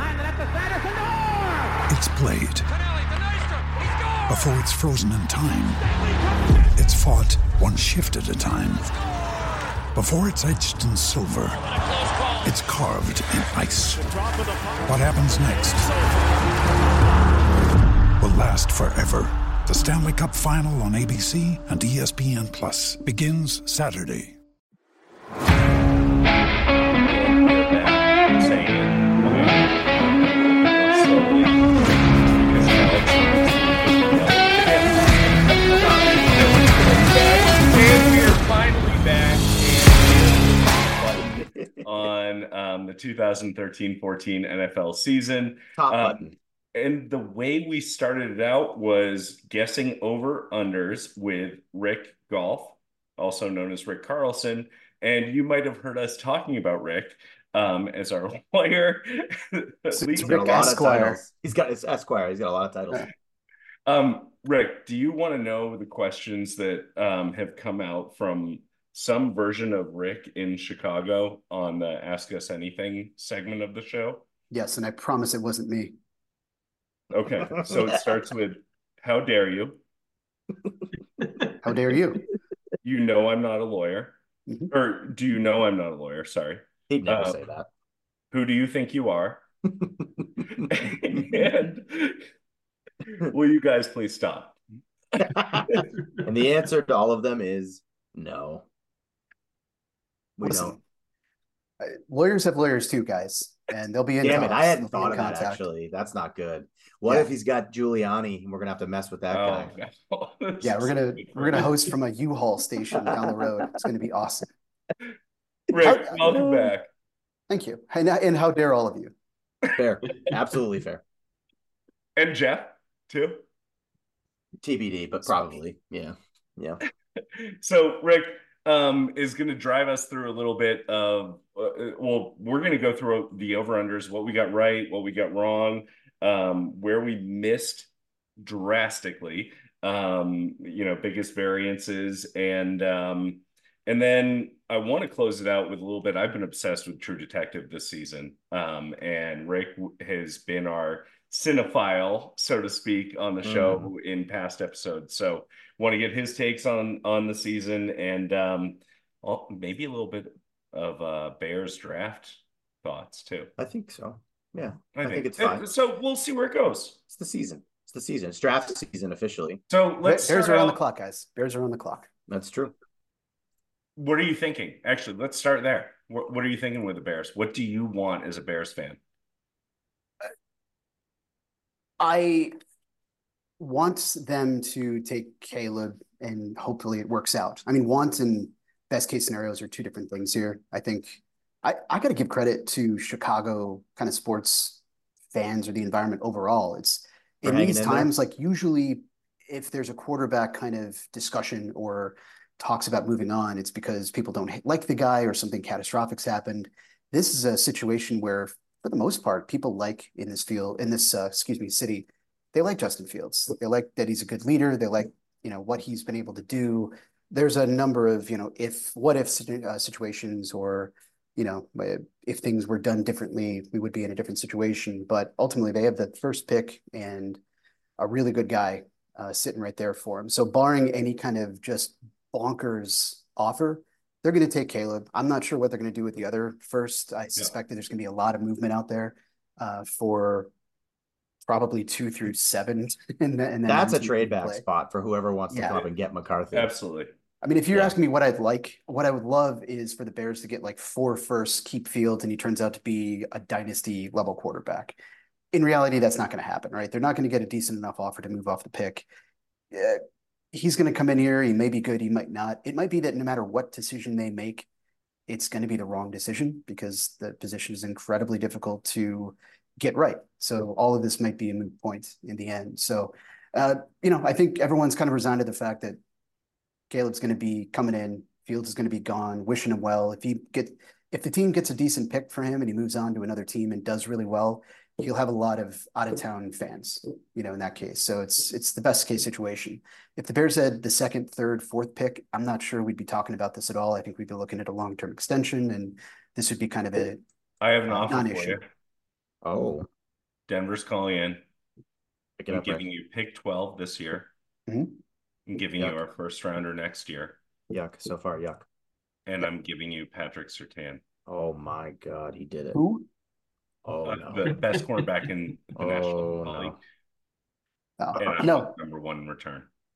it's played. Before it's frozen in time, it's fought one shift at a time. Before it's etched in silver, it's carved in ice. What happens next will last forever. The Stanley Cup Final on ABC and E ESPN Plus begins Saturday. on um, the 2013-14 NFL season. Top Um, button. and the way we started it out was guessing over unders with Rick Golf, also known as Rick Carlson. And you might have heard us talking about Rick um, as our lawyer. He's Legal- got a Rick lot of Esquire. titles. He's got his Esquire. He's got a lot of titles. Um, Rick, do you want to know the questions that um, have come out from some version of Rick in Chicago on the Ask Us Anything segment of the show? Yes, and I promise it wasn't me. Okay, so it starts with How dare you? How dare you? You know I'm not a lawyer. Mhm. Or do you know I'm not a lawyer? Sorry. He'd never Uh, say that. Who do you think you are? and will you guys please stop? and the answer to all of them is no. We Listen, don't. Uh, Lawyers have lawyers too, guys, and they'll be in. Damn it! touch. I hadn't They'll thought be of in that contact. actually. That's not good. What Yeah. if he's got Giuliani and we're gonna have to mess with that guy? Oh, no. Yeah, we're gonna we're gonna host from a U-Haul station down the road. It's gonna be awesome. Rick, How- welcome back. Thank you, and, and how dare all of you? Oh. Fair, absolutely fair. And Jeff, too. TBD, but probably, yeah. So Rick um, is going to drive us through a little bit of uh, well, we're going to go through the over unders, what we got right, what we got wrong, um, where we missed drastically, um, you know, biggest variances, and um, and then I want to close it out with a little bit. I've been obsessed with True Detective this season, um, and Rick w- has been our cinephile, so to speak, on the Mm-hmm. show in past episodes. So want to get his takes on on the season and um all, maybe a little bit of uh bears draft thoughts too I think so. I think it's And fine. so we'll see where it goes It's the season. It's the season. It's draft season officially. so let's Bears start are on out- the clock, guys. Bears are on the clock. That's true. what are you thinking actually let's start there what, what are you thinking with the bears what do you want as a bears fan I want them to take Caleb and hopefully it works out. I mean, want and best case scenarios are two different things here. I think I, I got to give credit to Chicago kind of sports fans or the environment overall. It's For in hanging these in there. times, like usually if there's a quarterback kind of discussion or talks about moving on, it's because people don't h- like the guy or something catastrophic's happened. This is a situation where for the most part, people like in this field, in this, uh, excuse me, city, they like Justin Fields. They like that he's a good leader. They like, you know, what he's been able to do. There's a number of, you know, if, what if situ- uh, situations or, you know, uh, if things were done differently, we would be in a different situation. But ultimately, they have the first pick and a really good guy uh, sitting right there for him. So, barring any kind of just bonkers offer, they're going to take Caleb. I'm not sure what they're going to do with the other first. I suspect that there's going to be a lot of movement out there uh, for probably two through seven. and, then- and then That's a into trade back play. spot for whoever wants to Yeah. come up and get McCarthy. absolutely I mean, if you're Yeah. asking me what I'd like, what I would love is for the Bears to get like four firsts, keep Fields, and he turns out to be a dynasty level quarterback. In reality, that's not going to happen, right? They're not going to get a decent enough offer to move off the pick. Yeah, he's going to come in here. He may be good. He might not. It might be that no matter what decision they make, it's going to be the wrong decision because the position is incredibly difficult to get right. So all of this might be a moot point in the end. So, uh, you know, I think everyone's kind of resigned to the fact that Caleb's going to be coming in. Fields is going to be gone. Wishing him well. If he get, if the team gets a decent pick for him and he moves on to another team and does really well, he'll have a lot of out of town fans. You know, in that case, so it's it's the best case situation. If the Bears had the second, third, fourth pick, I'm not sure we'd be talking about this at all. I think we'd be looking at a long term extension, and this would be kind of a I have an offer for Non-issue. you. Oh, Denver's calling in. pick it I'm up. Rick. giving you pick 12 this year. Mhm. I'm giving Yeah. you our first rounder next year. Yuck. So far, yuck. And I'm giving you Patrick Sertan, Oh my God, he did it. Who? Oh uh, no. the best cornerback in the National Oh Football League. no. Oh, And I'm no, number one in return.